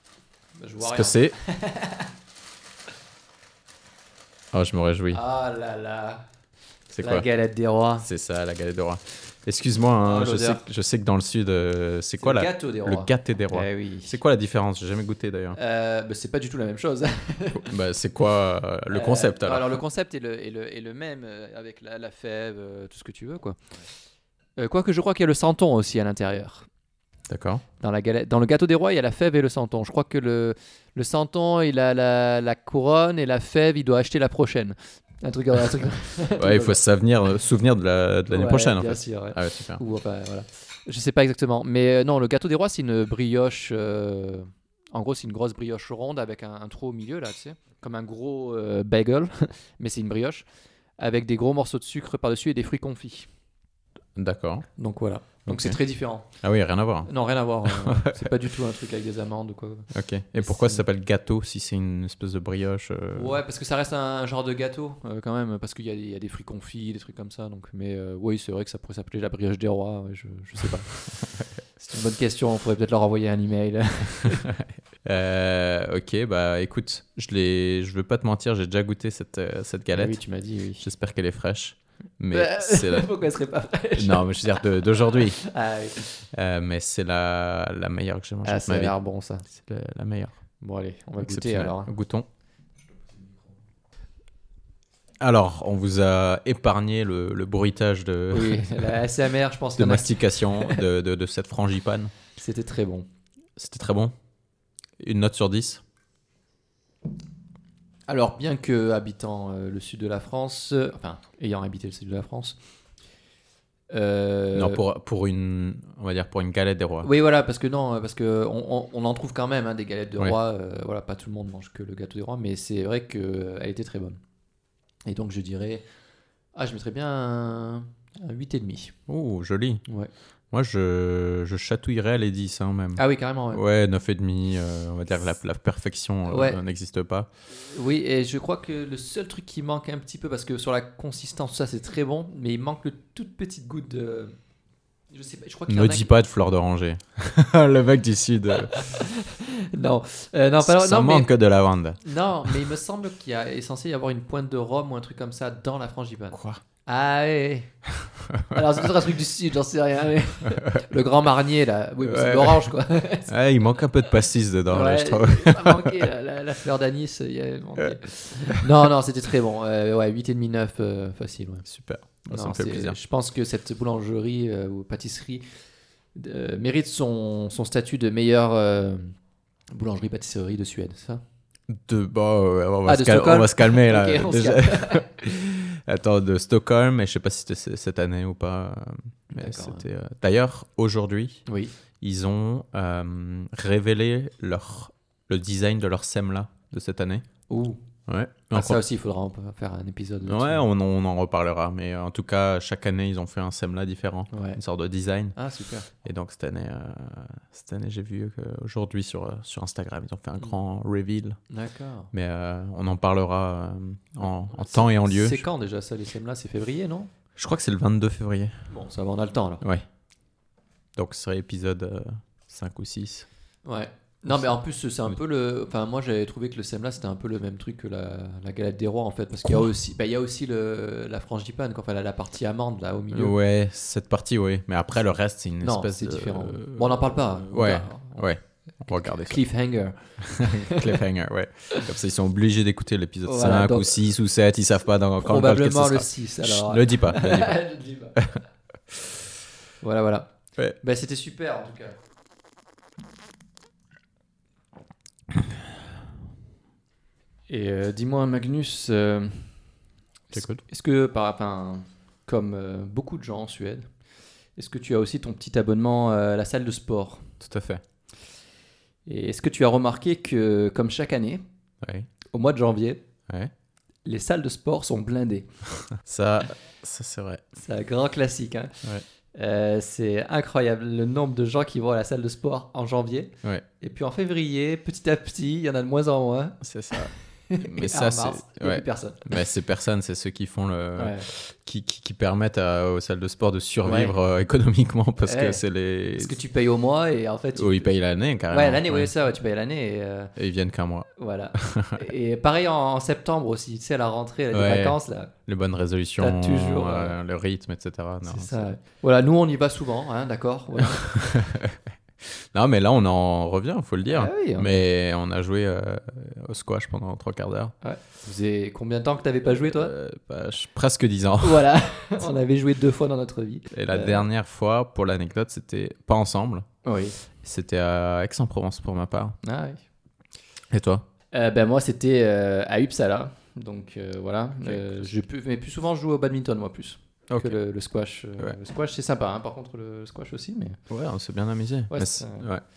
ce que c'est. Oh, je me réjouis. Ah là là. c'est La quoi galette des rois. C'est ça, la galette de roi. Excuse-moi, hein, Oh, je, sais, l'odeur. je sais que dans le sud, euh, c'est quoi le la... gâteau des rois. le gâté des rois Eh oui. C'est quoi la différence J'ai jamais goûté d'ailleurs. Euh, bah, c'est pas du tout la même chose. Bah, c'est quoi euh, le Eh Euh, concept alors. alors le concept est le, est le, est le même euh, avec la, la fève, euh, tout ce que tu veux quoi. Euh, Quoique je crois qu'il y a le santon aussi à l'intérieur. D'accord. Dans, la galette, dans le gâteau des rois, il y a la fève et le santon. Je crois que le, le santon, il a la, la couronne et la fève, il doit acheter la prochaine. Un truc, un truc- Ouais, il faut s'avenir, euh, souvenir de la- de l'année Ouais, prochaine en bien fait. sûr, ouais. Ah ouais, super. Ou, enfin, voilà. Je sais pas exactement. Mais euh, non, le gâteau des rois, c'est une brioche. euh, En gros, c'est une grosse brioche ronde avec un, un trou au milieu, là, tu sais. Comme un gros euh, bagel, mais c'est une brioche. Avec des gros morceaux de sucre par-dessus et des fruits confits. D'accord. Donc voilà. Donc Ok. c'est très différent. Ah oui, rien à voir. Non, rien à voir. euh, c'est pas du tout un truc avec des amandes ou quoi. Ok. Et pourquoi c'est- ça s'appelle gâteau si c'est une espèce de brioche euh, Ouais, parce que ça reste un genre de gâteau euh, quand même, parce qu'il y, a- il y a des fruits confits, des trucs comme ça. Donc, mais euh, oui, c'est vrai que ça pourrait s'appeler la brioche des rois. ouais, je, je sais pas. c'est une bonne question. On pourrait peut-être leur envoyer un email. Euh, ok, bah écoute, je l'ai, je veux pas te mentir, j'ai déjà goûté cette, euh, cette galette. Ah Oui, tu m'as dit. Oui. J'espère qu'elle est fraîche. Mais Bah, c'est la... Pourquoi elle serait pas fraîche non, mais je veux dire de- d'aujourd'hui. Ah, oui. Euh, mais c'est la, la meilleure que j'ai mangée Ah, de ça ma a vie. l'air bon ça. C'est la, la meilleure. Bon allez, on va goûter Exceptionnelle. alors. hein. Goûtons. Alors, on vous a épargné le, le bruitage de, Oui, elle est assez amère, je de pense. qu'il y en a- mastication de, de- de cette frangipane. C'était très bon. C'était très bon. Une note sur 10. Alors, bien que habitant euh, le sud de la France, euh, enfin, ayant habité le sud de la France. euh, Non, pour, pour une, on va dire pour une galette des rois. Oui, voilà, parce que non, parce que on, on- on en trouve quand même hein, des galettes de Ouais. roi. euh, voilà, pas tout le monde mange que le gâteau des rois, mais c'est vrai que euh, elle était très bonne. Et donc je dirais, ah, je mettrais bien un, un 8,5. Oh, joli. Ouais. Moi, je, je chatouillerais les 10 hein, même. Ah oui, carrément. ouais. Ouais, 9,5, euh, on va dire que la, la perfection euh, Ouais. n'existe pas. Oui, et je crois que le seul truc qui manque un petit peu, parce que sur la consistance, ça c'est très bon, mais il manque le toute petite goutte de. Je sais pas, je crois qu'il y en Ne a dis qui- pas de fleur d'oranger. le mec du sud, euh, Non, euh, non, pas- ça non, mais- manque de lavande. non, mais il me semble qu'il y a est censé y avoir une pointe de rhum ou un truc comme ça dans la frangipane. Quoi Ah ouais. Alors c'est peut-être un truc du sud, j'en sais rien. mais- Le grand marnier là, oui, mais c'est Ouais. de l'orange quoi. Ouais, il manque un peu de pastis dedans, là, Ouais, je trouve. ça manquait, la, la- la fleur d'anis, il y avait manqué. Non, non, c'était très bon. Euh, ouais, 8,5, 9, euh, facile. ouais. Super, ça Non, me fait c'est- plaisir. Je pense que cette boulangerie euh, ou pâtisserie euh, mérite son, son statut de meilleure euh, boulangerie-pâtisserie de Suède, c'est ça De, bah, euh, on, va Ah, se de cal- Stockholm on va se calmer là. Ok, on se Déjà- calme. Attends, de Stockholm, et je sais pas si c'était c- cette année ou pas. euh, mais D'accord, c'était, euh, D'ailleurs, aujourd'hui, Oui. ils ont euh, révélé leur, le design de leur semla de cette année. Ouh. Ouais. Ah, Encore- ça aussi, il faudra en faire un épisode. Ouais, là-dessus. on, on en reparlera. Mais euh, en tout cas, chaque année, ils ont fait un semla différent, Ouais. une sorte de design. Ah, super. Et donc cette année, euh, cette année j'ai vu qu'aujourd'hui sur, euh, sur Instagram, ils ont Mm. fait un grand reveal. D'accord. Mais euh, on en parlera euh, en, en temps et en lieu. C'est quand déjà ça, les SEMLA C'est février, non Je crois que c'est le 22 février. Bon, ça va, on a le temps alors. Ouais. Donc ce serait épisode euh, 5 ou 6. Ouais. Non, mais en plus, c'est un peu le. Enfin, moi, j'avais trouvé que le SEMLA, c'était un peu le même truc que la, la galette des rois, en fait. Parce qu'il y a aussi, bah, il y a aussi le, la frangipane, quoi. Enfin, la, la partie amande, là, au milieu. Ouais, cette partie, oui. Mais après, le reste, c'est une non, espèce c'est de... euh, différent. Bon, on n'en parle pas. hein. Ouais, On- ouais. On va regarder ça. Cliffhanger. Cliffhanger, ouais. Comme ça, ils sont obligés d'écouter l'épisode Voilà, 5 donc- ou 6 ou 7. Ils savent pas dans, quand lequel Probablement ce le sera. 6, Chut, alors. Ne dis pas. ne dis pas. Je le dis pas. voilà, voilà. Ouais. Bah, c'était super, en tout cas. Et euh, dis-moi, Magnus, euh, est-ce T'écoute. est-ce que, par, enfin, comme euh, beaucoup de gens en Suède, est-ce que tu as aussi ton petit abonnement euh, à la salle de sport Tout à fait. Et est-ce que tu as remarqué que, comme chaque année, Ouais. au mois de janvier, Ouais. les salles de sport sont blindées Ça, ça c'est vrai. C'est un grand classique. hein. Ouais. Euh, c'est incroyable le nombre de gens qui vont à la salle de sport en janvier. Ouais. Et puis en février, petit à petit, il y en a de moins en moins. C'est ça. Et Mais en ça, c'est. mars, il y a ouais. plus personne. Mais ces personnes, c'est ceux qui font le. Ouais. Qui, qui, qui permettent à- aux salles de sport de survivre euh, économiquement parce Ouais. que c'est Oh, les. Parce que tu payes au mois et en fait. Tu... Où ils payent l'année, carrément. Ouais, l'année, ouais, ça, ouais, tu payes l'année. Et, euh, Et ils viennent qu'un mois. voilà. et pareil en, en septembre aussi, tu sais, à la rentrée, les Ouais. vacances, là. Les bonnes résolutions, T'as toujours, euh, le rythme, etc. Non, c'est ça. Voilà, nous, on y va souvent, hein, d'accord voilà. c'est- non, mais là, on en revient, faut le dire. Ah oui, on- Mais on a joué euh, au squash pendant trois quarts d'heure. ouais. Ça faisait combien de temps que t'avais pas joué, toi Euh, bah, je- presque dix ans. Voilà, on avait joué deux fois dans notre vie. Et la Euh, dernière fois, pour l'anecdote, c'était pas ensemble. Oui. C'était à Aix-en-Provence pour ma part. Ah oui. Et toi Euh, ben moi c'était euh, à Uppsala donc euh, voilà Ok. Euh, je pu- mais plus souvent je joue au badminton moi plus Ok. que le, le squash. Euh, Ouais. Le squash, c'est sympa, hein, par contre, le squash aussi, mais Ouais, on s'est bien amusé. Ouais, Mais c'est- c'est- ouais,